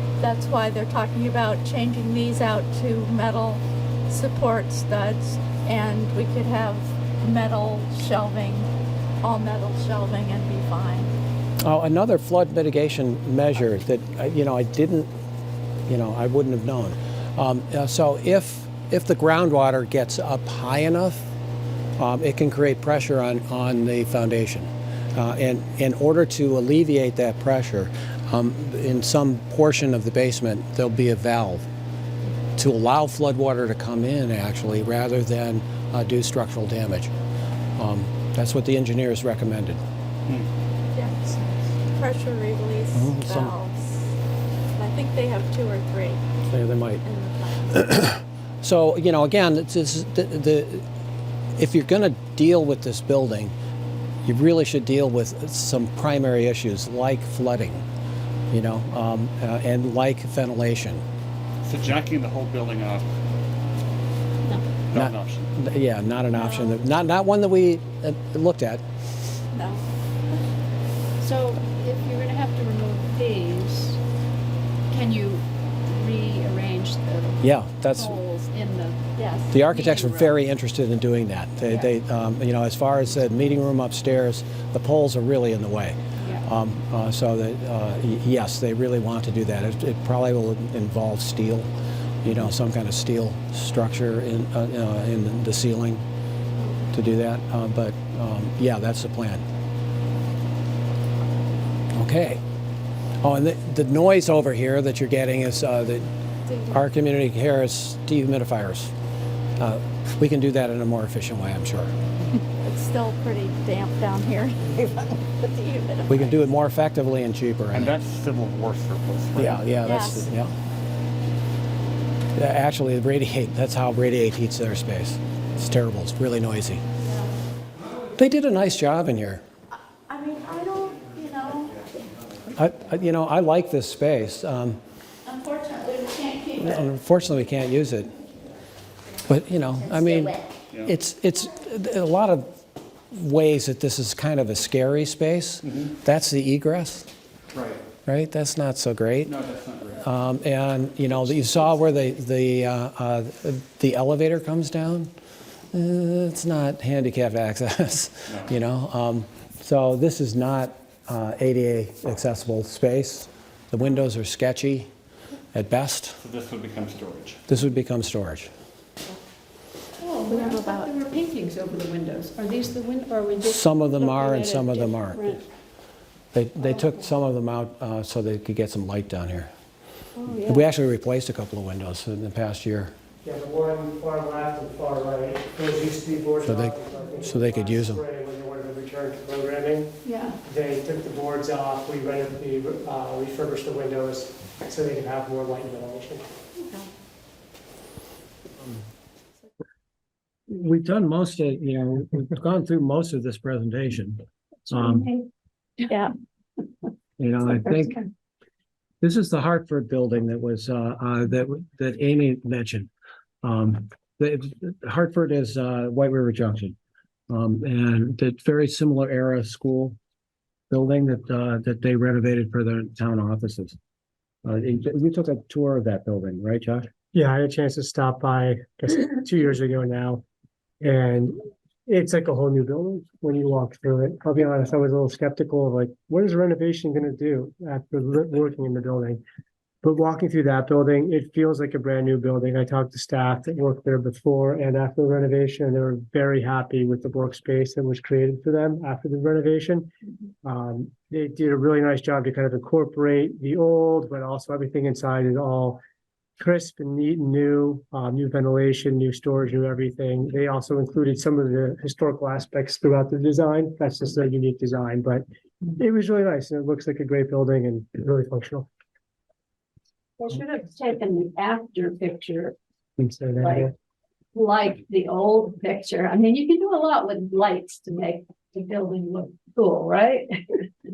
That's why they're talking about changing these out to metal support studs, and we could have metal shelving, all metal shelving and be fine. Oh, another flood mitigation measure that, uh, you know, I didn't, you know, I wouldn't have known. Um, uh, So if, if the groundwater gets up high enough, um, it can create pressure on, on the foundation. Uh, And in order to alleviate that pressure, um, in some portion of the basement, there'll be a valve to allow floodwater to come in, actually, rather than uh, do structural damage. Um, That's what the engineers recommended. Yes. Pressure release Mhm, some- valves. And I think they have two or three Yeah, They might. in the plan. So, you know, again, it's, it's the, the, if you're going to deal with this building, you really should deal with some primary issues like flooding, you know, um, uh, and like ventilation. So jacking the whole building up, Not- not an option. N- Yeah, not an option. that- Not, not one that we uh, looked at. No. So if you're gonna have to remove these, can you rearrange the Yeah, that's. holes in the? Yes. The architects are Meeting room. very interested in doing that. They, Yeah. they um, you know, as far as the meeting room upstairs, the poles are really in the way. Yeah. Um, uh, so that, uh, y- yes, they really want to do that. It, it probably will involve steel, you know, some kind of steel structure in, uh, uh, in the ceiling to do that. Uh, but um, yeah, that's the plan. Okay. Oh, and the, the noise over here that you're getting is uh, that our community care is dehumidifiers. Uh, we can do that in a more efficient way, I'm sure. It's still pretty damp down here. But the humid- We can do it more effectively and cheaper. I And think. that's civil war surplus. right? Yeah, yeah, that's, yeah. Yes. Yeah, Actually, the radiate, that's how radiate heats their space. It's terrible, it's really noisy. They did a nice job in here. I mean, I don't, you know, I, I- you know, I like this space. Um, unfortunately, we can't keep it. Unfortunately, we can't use it. But, you know, I mean, it's, it's, a lot of ways that this is kind of a scary space. That's the egress, Mm-hmm. Right. right? That's not so great. No, that's not right. Um, And, you know, you saw where the, the, uh, uh, the elevator comes down? Uh, It's not handicap access, you know? Um, So this is not uh, ADA accessible space. The windows are sketchy at best. So this would become storage. This would become storage. Oh, We have I thought about- there were paintings over the windows. Are these the win, or were just? Some of them looking are and at a some of them aren't. different- They, they took some of them out uh, so they could get some light down here. Oh, We yeah. actually replaced a couple of windows in the past year, Yeah, the one far left and far right, those used to be boards. So they- off, but I think so they could last use 'em. spring When they wanted to return to programming, Yeah, they took the boards off, we rented the, uh, refurbished the windows so they could have more light and ventilation. We've done most of, you know, we've gone through most of this presentation. Um, Yeah. You know, I think Okay. this is the Hartford building that was, uh, uh, that, that Amy mentioned. Um, the, Hartford is, uh, White River Junction. Um, and the very similar era school building that, uh, that they renovated for their town offices. Uh, you you took a tour of that building, right, Josh? Yeah, I had a chance to stop by, I guess, two years ago now. And it's like a whole new building when you walk through it. I'll be honest, I was a little skeptical of like, what is renovation gonna do after li- working in the building? But walking through that building, it feels like a brand new building. I talked to staff that worked there before and after the renovation, they were very happy with the workspace that was created for them after the renovation. Um, they did a really nice job to kind of incorporate the old, but also everything inside is all crisp and neat and new, uh, new ventilation, new storage, new everything. They also included some of the historical aspects throughout the design. That's just their unique design, but it was really nice and it looks like a great building and really functional. They should have taken the after picture, And so then, Right. like the old picture. I mean, you can do a lot with lights to make the building look cool, right?